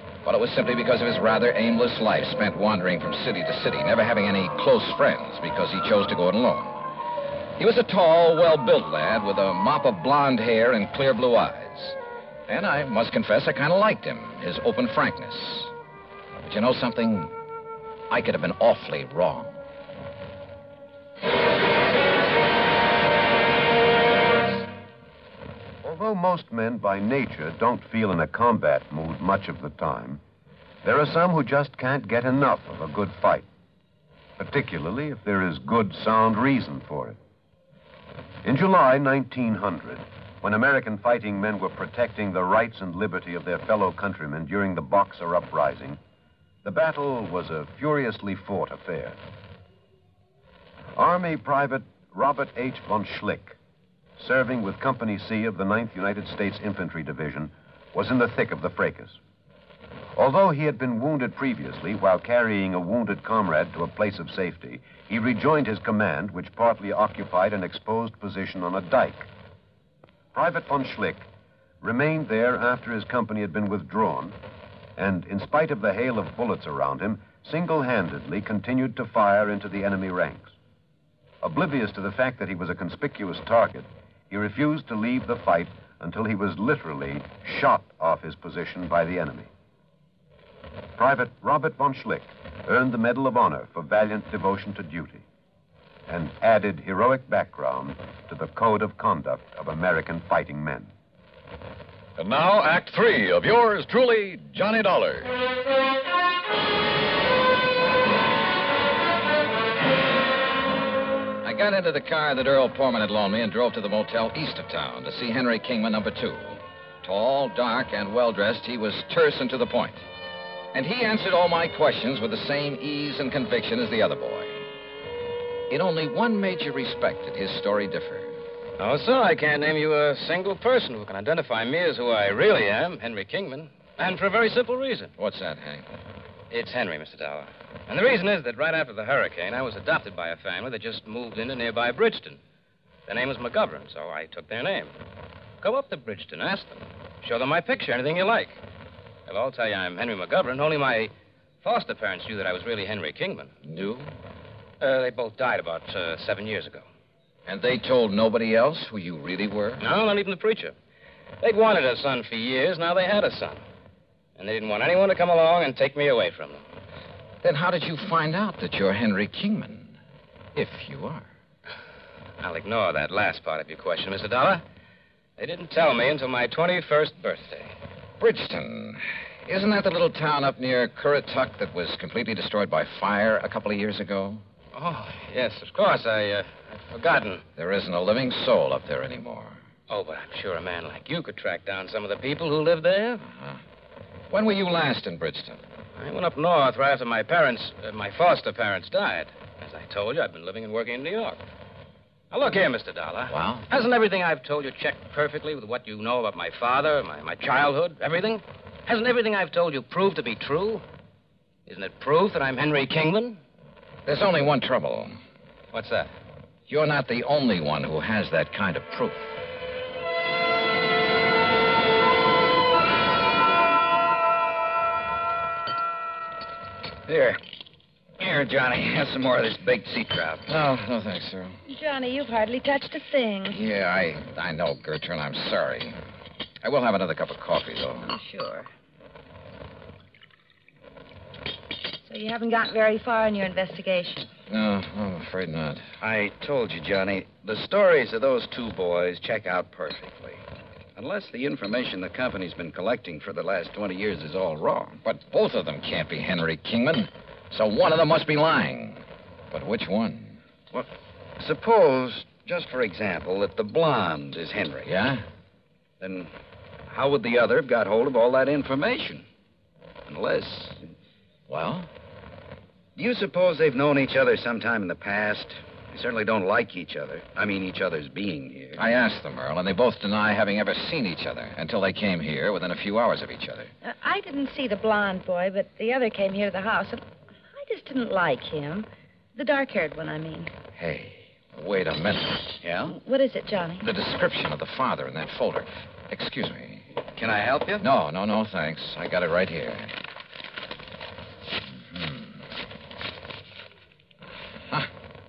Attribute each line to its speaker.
Speaker 1: well, it was simply because of his rather aimless life spent wandering from city to city, never having any close friends because he chose to go it alone. He was a tall, well built lad with a mop of blonde hair and clear blue eyes. And I must confess, I kind of liked him, his open frankness. But you know something? I could have been awfully wrong.
Speaker 2: Although most men by nature don't feel in a combat mood much of the time, there are some who just can't get enough of a good fight, particularly if there is good, sound reason for it. In July 1900, when American fighting men were protecting the rights and liberty of their fellow countrymen during the Boxer Uprising, the battle was a furiously fought affair. Army Private Robert H. von Schlick, serving with Company C of the 9th United States Infantry Division, was in the thick of the fracas. Although he had been wounded previously while carrying a wounded comrade to a place of safety, he rejoined his command, which partly occupied an exposed position on a dike. Private von Schlick remained there after his company had been withdrawn, and in spite of the hail of bullets around him, single handedly continued to fire into the enemy ranks. Oblivious to the fact that he was a conspicuous target, he refused to leave the fight until he was literally shot off his position by the enemy. Private Robert von Schlick earned the Medal of Honor for valiant devotion to duty and added heroic background to the code of conduct of American fighting men.
Speaker 3: And now, Act Three of yours truly, Johnny Dollar.
Speaker 1: I got into the car that Earl Foreman had loaned me and drove to the motel east of town to see Henry Kingman number two. Tall, dark, and well dressed, he was terse and to the point. And he answered all my questions with the same ease and conviction as the other boy. In only one major respect did his story differ.
Speaker 4: No, Oh, sir, I can't name you a single person who can identify me as who I really am, Henry Kingman. And for a very simple reason.
Speaker 1: What's that, Hank?
Speaker 4: It's Henry, Mr. Dollar. And the reason is that right after the hurricane, I was adopted by a family that just moved into nearby Bridgeton. Their name was McGovern, so I took their name. Go up to Bridgeton, ask them. Show them my picture, anything you like. They'll all tell you I'm Henry McGovern. Only my foster parents knew that I was really Henry Kingman.
Speaker 1: Knew?
Speaker 4: Uh, they both died about uh, seven years ago.
Speaker 1: And they told nobody else who you really were?
Speaker 4: No, not even the preacher. They'd wanted a son for years. Now they had a son. And they didn't want anyone to come along and take me away from them.
Speaker 1: Then how did you find out that you're Henry Kingman? If you are.
Speaker 4: I'll ignore that last part of your question, Mr. Dollar. They didn't tell me until my 21st birthday.
Speaker 1: Bridgeton. Isn't that the little town up near Currituck that was completely destroyed by fire a couple of years ago?
Speaker 4: Oh, yes, of course. I, uh, I'd forgotten.
Speaker 1: There isn't a living soul up there anymore.
Speaker 4: Oh, but I'm sure a man like you could track down some of the people who live there.
Speaker 1: Uh-huh. When were you last in Bridgeton?
Speaker 4: I went up north right after my parents, uh, my foster parents, died. As I told you, I've been living and working in New York. Now, look here, Mr. Dollar.
Speaker 1: Well?
Speaker 4: Hasn't everything I've told you checked perfectly with what you know about my father, my, my childhood, everything? Hasn't everything I've told you proved to be true? Isn't it proof that I'm Henry Kingman?
Speaker 1: There's only one trouble.
Speaker 4: What's that?
Speaker 1: You're not the only one who has that kind of proof.
Speaker 5: Here. Here, Johnny. Have some more of this baked sea trout.
Speaker 1: No, Oh, no thanks, Cyril.
Speaker 6: Johnny, you've hardly touched a thing.
Speaker 1: Yeah, I, I know, Gertrude. I'm sorry. I will have another cup of coffee, though.
Speaker 6: Sure. So you haven't gotten very far in your investigation.
Speaker 1: No, I'm afraid not.
Speaker 5: I told you, Johnny, the stories of those two boys check out perfectly. Unless the information the company's been collecting for the last 20 years is all wrong.
Speaker 1: But both of them can't be Henry Kingman. So one of them must be lying. But which one?
Speaker 5: Suppose, just for example, that the blonde is Henry.
Speaker 1: Yeah?
Speaker 5: Then how would the other have got hold of all that information? Unless.
Speaker 1: Well?
Speaker 5: Do you suppose they've known each other sometime in the past? They certainly don't like each other. I mean, each other's being here.
Speaker 1: I asked them, Earl, and they both deny having ever seen each other until they came here within a few hours of each other.
Speaker 6: Uh, I didn't see the blonde boy, but the other came here to the house, and I just didn't like him. The dark haired one, I mean.
Speaker 1: Hey, wait a minute.
Speaker 7: Yeah?
Speaker 6: What is it, Johnny?
Speaker 1: The description of the father in that folder. Excuse me. Can I help you? No, no, no, thanks. I got it right here.